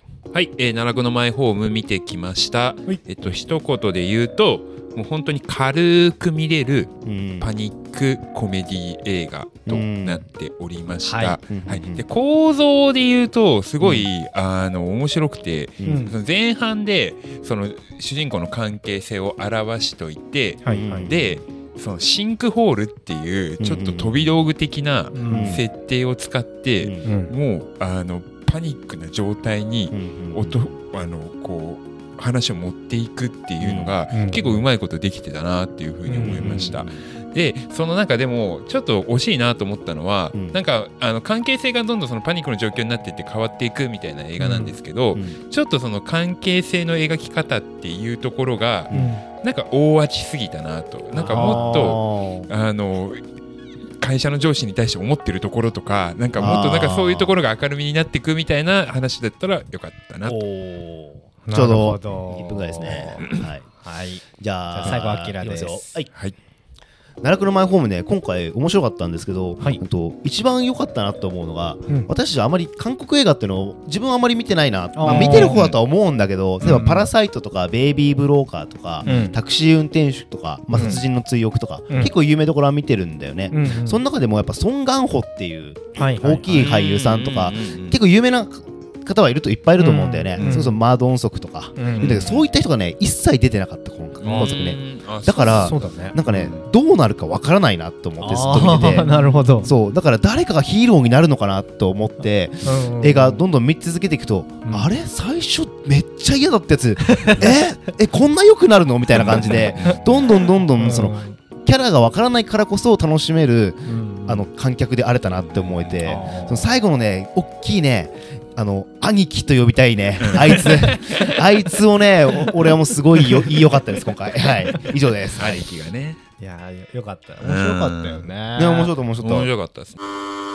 はい、えー、奈落のマイホーム見てきました、いえっと一言で言うともう本当に軽く見れるうんパニックコメディ映画となっておりました、うんはいうんうんで構造で言うとすごい、あの面白くて、ううんんその前半でその主人公の関係性を表しといて、はいはいでそのシンクホールっていうちょっと飛び道具的なうん設定を使って、うんうんもうあのパニックな状態にうん音、あのこう話を持っていくっていうのが、うん結構うまいことできてたなっていうふうに思いました。うんでその中でもちょっと惜しいなと思ったのは、うんなんかあの関係性がどんどんそのパニックの状況になっていって変わっていくみたいな映画なんですけど、うんちょっとその関係性の描き方っていうところが、うんなんか大味すぎたなとなんかもっとと、あの会社の上司に対して思ってるところとかなんかもっとあなーんかそういうところが明るみになっていくみたいな話だったらよかったなおとーちょうど1 1分ぐらいですね。はい。はい。じゃあ、じゃあ最後アキラですいきまよはい。はい奈落のマイホームね、今回面白かったんですけど、はいうんと一番良かったなと思うのが、うん私たちあまり韓国映画っていうのを自分はあまり見てないな、まああー見てる方だとは思うんだけど、例えば「うんパラサイト」とか「ベイビー・ブローカー」とか、うんタクシー運転手」とか、まあ、うん殺人の追憶とか、うん結構有名どころは見てるんだよね。うんその中でもやっぱソン・ガンホっていうはい大きい俳優さんとか、ううんうん結構有名な方はいるといっぱいいると思うんだよね、うんそれこそマードンソクとか、うんだけどそういった人がね一切出てなかった今回今作ねうんあだからそうだね。なんかねどうなるかわからないなと思ってずっと見てあてーなるほど。そうだから誰かがヒーローになるのかなと思ってうんうん映画どんどん見続けていくと、うんあれ最初めっちゃ嫌だったやつええこんな良くなるのみたいな感じ でどんどんどんどんその、キャラがわからないからこそ楽しめるうんあの、観客であれたなって思えて、あーその最後のね、大きいね、あの兄貴と呼びたいね、あいつ、 あいつをね、お俺はもうすごいよ、いいよかったです、今回。はい、以上です。 はい、兄貴がねいやーよよかった。面白かったよね。ね、面白かかった、面白かった。こ面白かったですね